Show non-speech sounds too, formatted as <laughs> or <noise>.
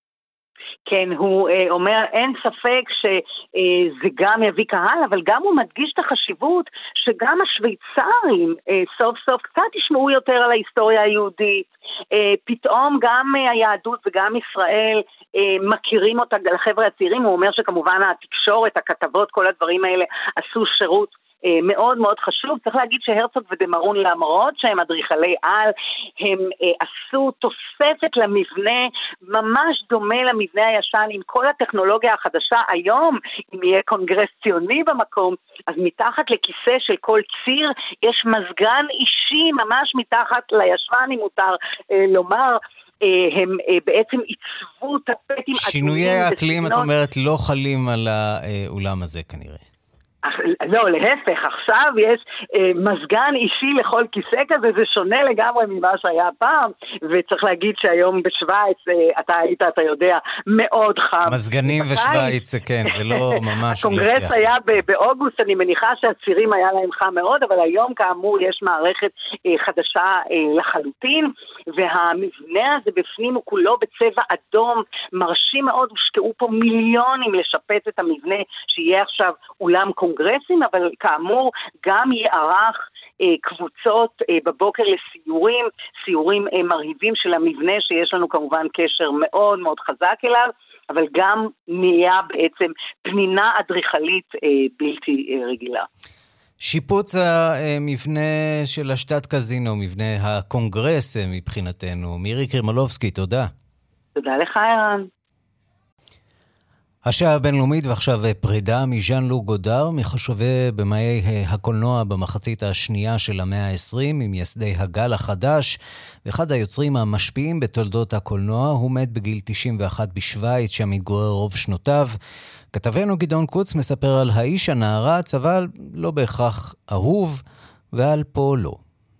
כן, הוא אה, אומר, אין ספק שזה גם יביא קהל, אבל גם הוא מדגיש את החשיבות שגם השוויצרים אה, סוף סוף קצת ישמעו יותר על ההיסטוריה היהודית. אה, פתאום גם היהדות וגם ישראל אה, מכירים אותה לחבר'ה הצעירים, הוא אומר שכמובן התקשורת, הכתבות, כל הדברים האלה עשו שירות אה, מאוד מאוד חשוב. צריך להגיד שהרצוג ודמרון, למרות שהם אדריכלי על, הם אה, עשו תוספת למבנה ממש דומה למבנה הישן עם כל הטכנולוגיה החדשה היום, אם יהיה קונגרס ציוני במקום, אז מתחת לכיסא של כל ציר יש מזגן אישי ממש מתחת לישבן, אם מותר אה, לומר. אה, הם אה, בעצם עיצבו טפטים. שינויי האקלים, את אומרת, לא חלים על האולם הזה כנראה. לא, להפך, עכשיו יש אה, מזגן אישי לכל כיסא כזה, זה שונה לגמרי ממה שהיה פעם, וצריך להגיד שהיום בשוויץ, אה, אתה היית, אתה יודע, מאוד חם. מזגנים ושוויץ, כן, זה לא <laughs> ממש... הקונגרס היה באוגוסט, אני מניחה שהצירים היה להם חם מאוד, אבל היום כאמור יש מערכת אה, חדשה אה, לחלוטין, והמבנה הזה בפנים הוא כולו בצבע אדום, מרשים מאוד, הושקעו פה מיליונים לשפץ את המבנה, שיהיה עכשיו אולם קונגרס. קונגרסים, אבל כאמור גם יערך אה, קבוצות אה, בבוקר לסיורים, סיורים אה, מרהיבים של המבנה שיש לנו כמובן קשר מאוד מאוד חזק אליו. אבל גם נהיה בעצם פנינה אדריכלית אה, בלתי אה, רגילה. שיפוץ המבנה של השתת קזינו, מבנה הקונגרס מבחינתנו. מירי קרימלובסקי, תודה. תודה לך, ערן. השעה הבינלאומית ועכשיו אה, פרידה מז'אן לוק גודר, מחשובי במאי אה, הקולנוע במחצית השנייה של המאה ה-20, ממייסדי הגל החדש, ואחד היוצרים המשפיעים בתולדות הקולנוע, הוא מת בגיל 91 בשוויץ, שם התגורר רוב שנותיו. כתבנו גדעון קוץ מספר על האיש הנערץ, אבל לא בהכרח אהוב, ועל פועלו.